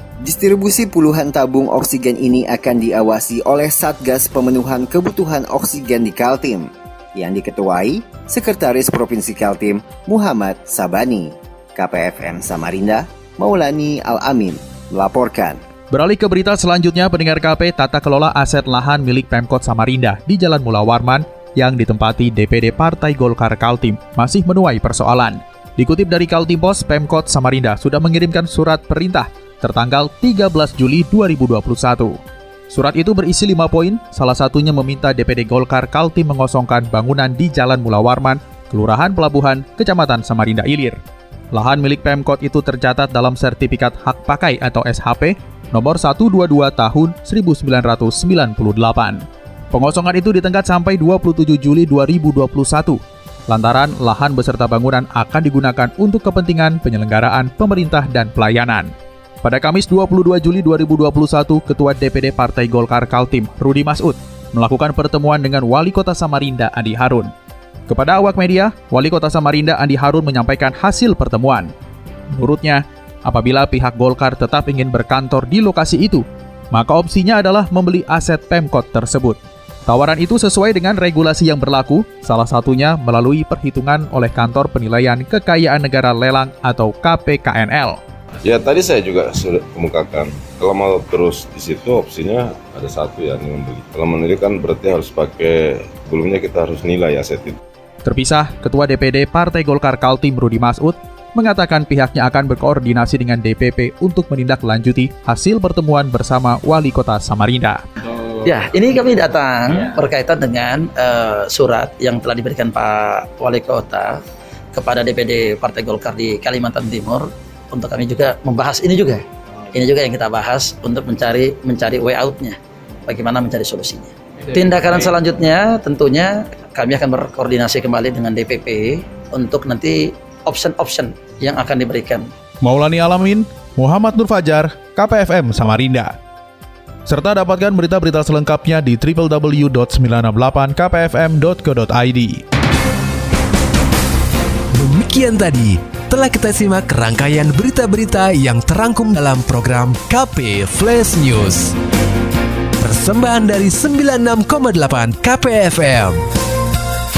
Distribusi puluhan tabung oksigen ini akan diawasi oleh Satgas Pemenuhan Kebutuhan Oksigen di Kaltim yang diketuai Sekretaris Provinsi Kaltim Muhammad Sabani. KPFM Samarinda, Maulani Al-Amin melaporkan. Beralih ke berita selanjutnya, pendengar KP tata kelola aset lahan milik Pemkot Samarinda di Jalan Mula Warman yang ditempati DPD Partai Golkar Kaltim masih menuai persoalan. Dikutip dari Kaltim Pos, Pemkot Samarinda sudah mengirimkan surat perintah tertanggal 13 Juli 2021. Surat itu berisi lima poin, salah satunya meminta DPD Golkar Kaltim mengosongkan bangunan di Jalan Mula Warman, Kelurahan Pelabuhan, Kecamatan Samarinda Ilir. Lahan milik Pemkot itu tercatat dalam sertifikat hak pakai atau SHP nomor 122 tahun 1998. Pengosongan itu ditenggat sampai 27 Juli 2021 lantaran lahan beserta bangunan akan digunakan untuk kepentingan penyelenggaraan pemerintah dan pelayanan. Pada Kamis 22 Juli 2021, Ketua DPD Partai Golkar Kaltim, Rudi Masud, melakukan pertemuan dengan Wali Kota Samarinda, Andi Harun. Kepada awak media, Wali Kota Samarinda, Andi Harun menyampaikan hasil pertemuan. Menurutnya, apabila pihak Golkar tetap ingin berkantor di lokasi itu, maka opsinya adalah membeli aset Pemkot tersebut. Tawaran itu sesuai dengan regulasi yang berlaku, salah satunya melalui perhitungan oleh Kantor Penilaian Kekayaan Negara Lelang atau KPKNL. Ya tadi saya juga sudah kemukakan kalau mau terus di situ opsinya ada satu ya ini membeli. Kalau membeli kan berarti harus pakai sebelumnya kita harus nilai aset itu. Terpisah, Ketua DPD Partai Golkar Kaltim Rudi Masud mengatakan pihaknya akan berkoordinasi dengan DPP untuk menindaklanjuti hasil pertemuan bersama Wali Kota Samarinda. Ya, ini kami datang berkaitan dengan eh, surat yang telah diberikan Pak Wali Kota kepada DPD Partai Golkar di Kalimantan Timur untuk kami juga membahas ini juga. Ini juga yang kita bahas untuk mencari mencari way out-nya. Bagaimana mencari solusinya. Tindakan selanjutnya tentunya kami akan berkoordinasi kembali dengan DPP untuk nanti option-option yang akan diberikan. Maulani Alamin, Muhammad Nur Fajar, KPFM Samarinda. Serta dapatkan berita-berita selengkapnya di www.968kpfm.co.id. Demikian tadi telah kita simak rangkaian berita-berita yang terangkum dalam program KP Flash News. Persembahan dari 96,8 KPFM.